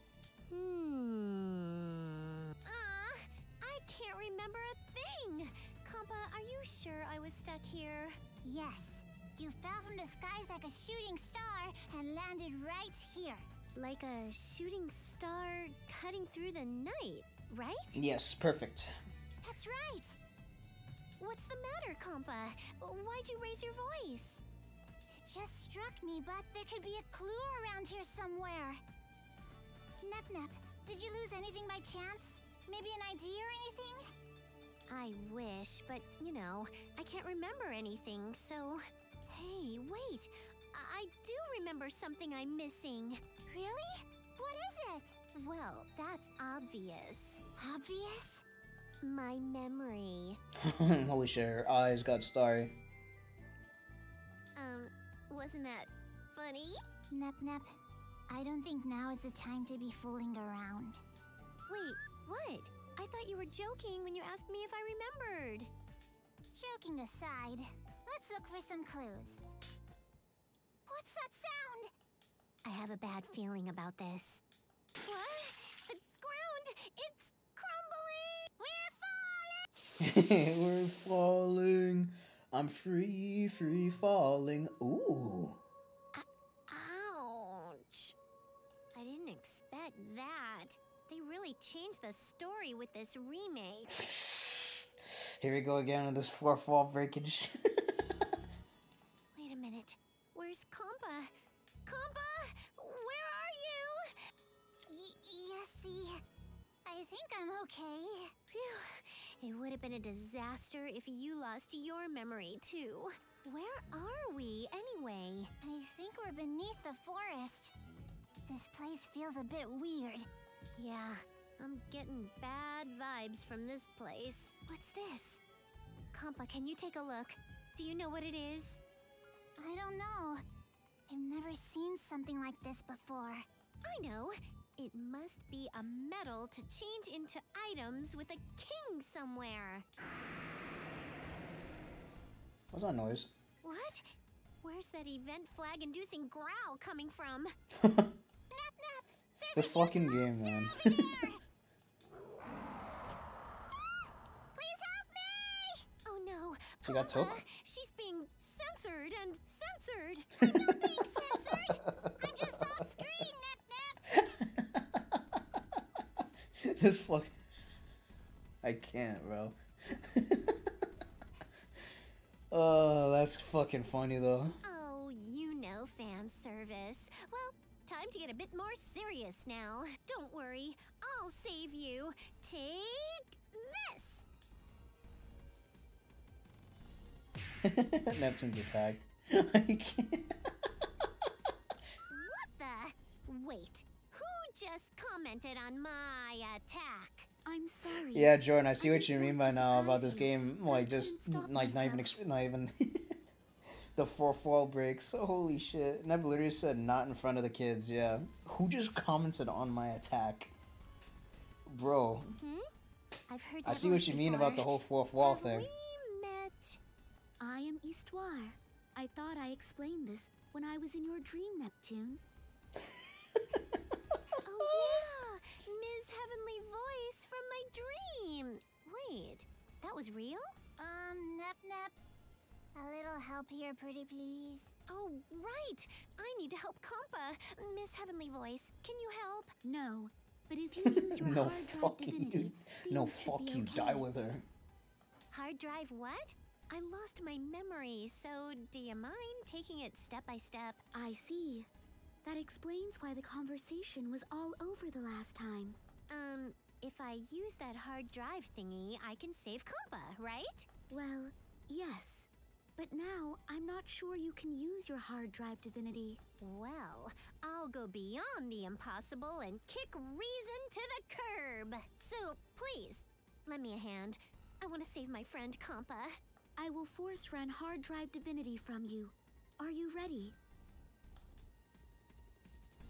Hmm. Ah, I can't remember a thing. Compa, are you sure I was stuck here? Yes. You fell from the skies like a shooting star and landed right here. Like a shooting star cutting through the night, right? Yes, perfect. That's right. What's the matter, Compa? Why'd you raise your voice? It just struck me, but there could be a clue around here somewhere. Nep Nep, did you lose anything by chance? Maybe an idea or anything? I wish, but you know, I can't remember anything, so. Hey, wait! I, I do remember something I'm missing. Really? What is it? Well, that's obvious. Obvious? My memory. Holy shit, her eyes got starry. Um, wasn't that funny? Nep Nep, I don't think now is the time to be fooling around. Wait, what? I thought you were joking when you asked me if I remembered. Joking aside, let's look for some clues. What's that sound? I have a bad feeling about this. What? The ground! It's crumbling! We're falling! We're falling. I'm free, free falling. Ooh. Ouch! I didn't expect that. They really changed the story with this remake. Here we go again with this fourth fall breakage. have been a disaster if you lost your memory, too. Where are we, anyway? I think we're beneath the forest. This place feels a bit weird. Yeah, I'm getting bad vibes from this place. What's this? Compa, can you take a look? Do you know what it is? I don't know. I've never seen something like this before. I know. It must be a medal to change into items with a king somewhere. What's that noise? What? Where's that event flag inducing growl coming from? Nep Nep! There's This fucking game, man. Ah, please help me! Oh no. She got took? She's being censored and censored. Being censored? I'm just off screen, Nep Nep! This fuck. I can't, bro. oh, that's fucking funny though. Oh, you know fan service. Well, time to get a bit more serious now. Don't worry, I'll save you. Take this. Neptune's attack. Like- What the? Wait, just commented on my attack? I'm sorry. yeah, Jordan, I see I what you mean by now about this you, game. Like, just couldn't like not even exp- not even the fourth wall breaks. Holy shit! Nep literally said not in front of the kids. Yeah, who just commented on my attack, bro? Hmm? I've heard I see what voice you mean about the whole fourth wall Have thing. We met. I am Histoire. I thought I explained this when I was in your dream, Neptune. Oh yeah, Ms. Heavenly Voice from my dream. Wait, that was real? Um, Nep Nep, A little help here, pretty please. Oh right, I need to help Compa. Miss Heavenly Voice, can you help? No, but if you use your no, hard drive fuck divinity, you. No, fuck you. okay. Die with her. Hard drive what? I lost my memory, so do you mind taking it step by step? I see. That explains why the conversation was all over the last time. Um, if I use that hard drive thingy, I can save Compa, right? Well, yes. But now I'm not sure you can use your hard drive divinity. Well, I'll go beyond the impossible and kick reason to the curb. So, please, lend me a hand. I want to save my friend Compa. I will force run hard drive divinity from you. Are you ready?